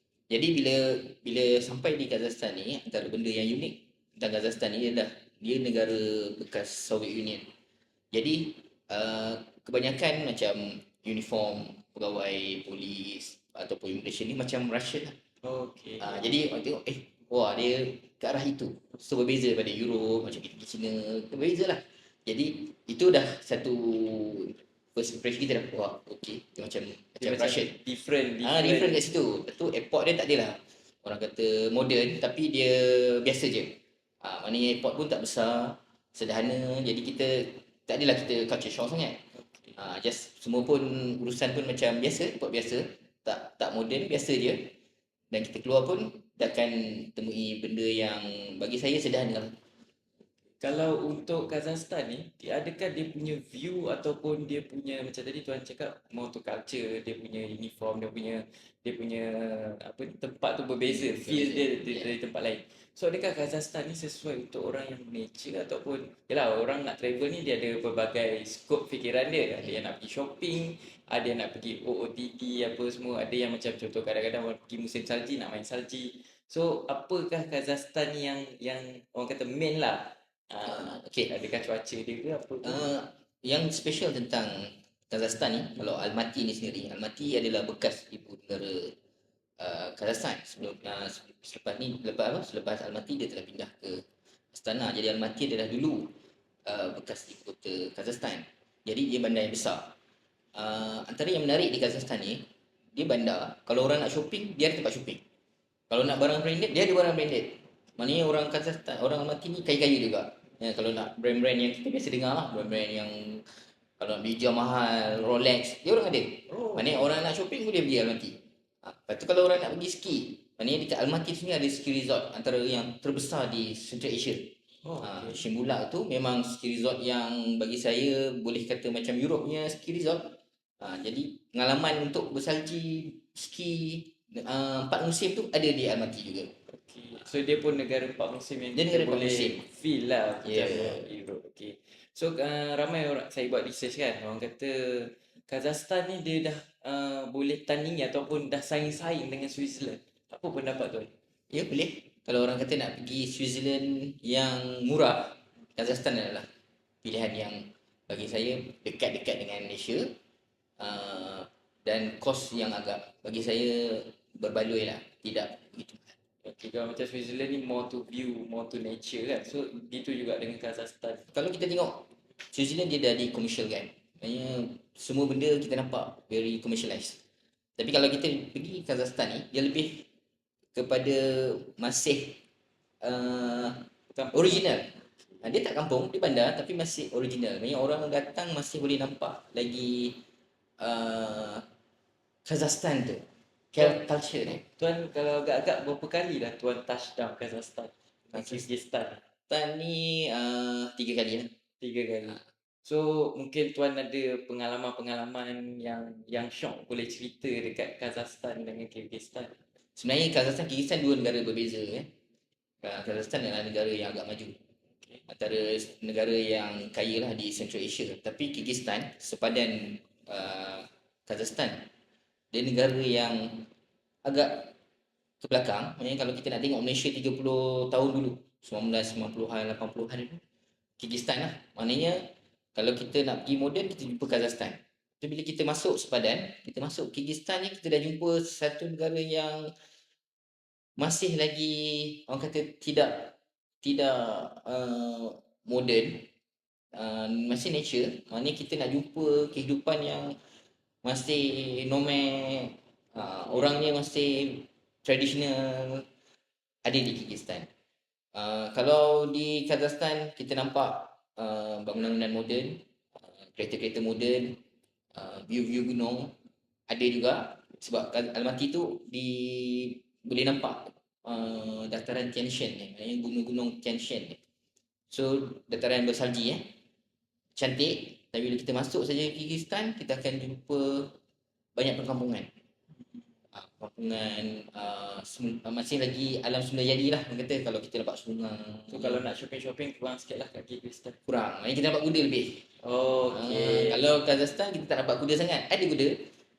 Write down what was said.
Jadi bila bila sampai di Kazakhstan ni antara benda yang unik tentang Kazakhstan ni adalah dia negara bekas Soviet Union. Jadi uh, kebanyakan macam uniform pegawai polis ataupun immigration ni macam Russian lah. Okey. Uh, jadi orang tengok eh wah dia ke arah itu. So berbeza daripada Europe macam kita pergi China, berbeza lah. Jadi itu dah satu first impression kita dah wah okey dia macam Dia macam, macam Russian. different, Ah different kat situ. Lepas tu airport dia tak adalah orang kata modern tapi dia biasa je. Ah maknanya airport pun tak besar, sederhana. Jadi kita tak adalah kita culture shock sangat. Ah just semua pun urusan pun macam biasa, airport biasa. Tak tak moden, biasa je. Dan kita keluar pun takkan temui benda yang bagi saya sederhana lah. Kalau untuk Kazakhstan ni, dia adakah dia punya view ataupun dia punya macam tadi tuan cakap more to culture, dia punya uniform, dia punya dia punya apa tempat tu berbeza, feel dia, dia Yeah. dari tempat lain. So adakah Kazakhstan ni sesuai untuk orang yang nature ataupun yalah orang nak travel ni dia ada pelbagai skop fikiran dia. Ada yang nak pergi shopping, ada yang nak pergi OOTD apa semua, ada yang macam contoh kadang-kadang orang pergi musim salji nak main salji. So apakah Kazakhstan ni yang yang orang kata main lah Ah Uh, okey. adakah cuaca dia ke apa ke? Uh, yang special tentang Kazakhstan ni kalau Almaty ni sendiri Almaty adalah bekas ibu negara uh, Kazakhstan sebelum uh, selepas ni lepas apa? Selepas Almaty dia telah pindah ke Astana. Jadi Almaty adalah dulu uh, bekas ibu kota Kazakhstan. Jadi dia bandar yang besar. Uh, antara yang menarik di Kazakhstan ni dia bandar kalau orang nak shopping dia ada tempat shopping. Kalau nak barang branded dia ada barang branded. Maknanya orang Kazakhstan orang Almaty ni kaya-kaya juga. Ya, kalau nak brand-brand yang kita biasa dengar lah, brand-brand yang kalau nak beli hijau mahal, Rolex, dia orang ada. Oh, Maknanya orang nak shopping boleh pergi Almaty. Ha, lepas tu kalau orang nak pergi ski, maknanya dekat Almaty sini ada ski resort antara yang terbesar di Central Asia. oh Ha, okay. Shimbulak tu memang ski resort yang bagi saya boleh kata macam Europe punya ski resort. Ha, jadi pengalaman untuk bersalji, ski uh, empat musim tu ada di Almaty juga. Okay. So dia pun negara empat musim yang Dia kita boleh musim. feel lah macam Yeah. Europe. Okay. So uh, ramai orang saya buat research kan orang kata Kazakhstan ni dia dah uh, boleh tanding ataupun dah saing-saing dengan Switzerland. Apa pendapat tuan? Ya boleh. Kalau orang kata nak pergi Switzerland yang murah, Kazakhstan adalah pilihan yang bagi saya dekat-dekat dengan Malaysia uh, dan kos yang agak bagi saya berbaloi lah, tidak begitu. Okay, kalau macam Switzerland ni more to view, more to nature kan. So gitu juga dengan Kazakhstan. Kalau kita tengok Switzerland dia dah di Maksudnya semua benda kita nampak very commercialized. Tapi kalau kita pergi Kazakhstan ni dia lebih kepada masih uh, original. Ha, dia tak kampung, dia bandar tapi masih original. Maksudnya orang datang masih boleh nampak lagi uh, Kazakhstan tu. Culture ni. Tuan kalau agak-agak berapa kali dah tuan touchdown Kazakhstan? Kyrgyzstan. Tan ni uh, tiga kali lah. Tiga kali. So mungkin tuan ada pengalaman-pengalaman yang yang shock boleh cerita dekat Kazakhstan dengan Kyrgyzstan. Sebenarnya Kazakhstan, Kyrgyzstan dua negara berbeza. Uh, Kazakhstan adalah negara yang agak maju. Antara negara yang kaya lah di Central Asia. Tapi Kyrgyzstan sepadan uh, Kazakhstan dia negara yang agak ke belakang. Maksudnya kalau kita nak tengok Malaysia 30 tahun dulu, 1990-an, 80-an dulu, Kyrgyzstan lah. Maknanya kalau kita nak pergi moden, kita jumpa Kazakhstan. Tapi bila kita masuk sepadan, kita masuk Kyrgyzstan ni, kita dah jumpa satu negara yang masih lagi, orang kata tidak tidak uh, moden, uh, masih nature. Maknanya kita nak jumpa kehidupan yang masih nomad, uh, orangnya masih tradisional, ada di Kyrgyzstan. Uh, kalau di Kazakhstan kita nampak uh, bangunan-bangunan moden, uh, kereta-kereta moden, uh, view-view gunung ada juga sebab Almaty tu di boleh nampak uh, dataran Tian Shan ni, maknanya gunung-gunung Tian Shan ni. So dataran bersalji eh. Cantik, tapi bila kita masuk saja Kyrgyzstan, kita akan jumpa banyak perkampungan. Perkampungan uh, sem- uh, masih lagi alam semula jadi lah orang kata kalau kita nampak sungai. So kalau nak shopping-shopping kurang sikit lah kat Kyrgyzstan. kurang. Maknanya kita nampak kuda lebih. Oh, okay. kalau Kazakhstan kita tak nampak kuda sangat. Ada kuda.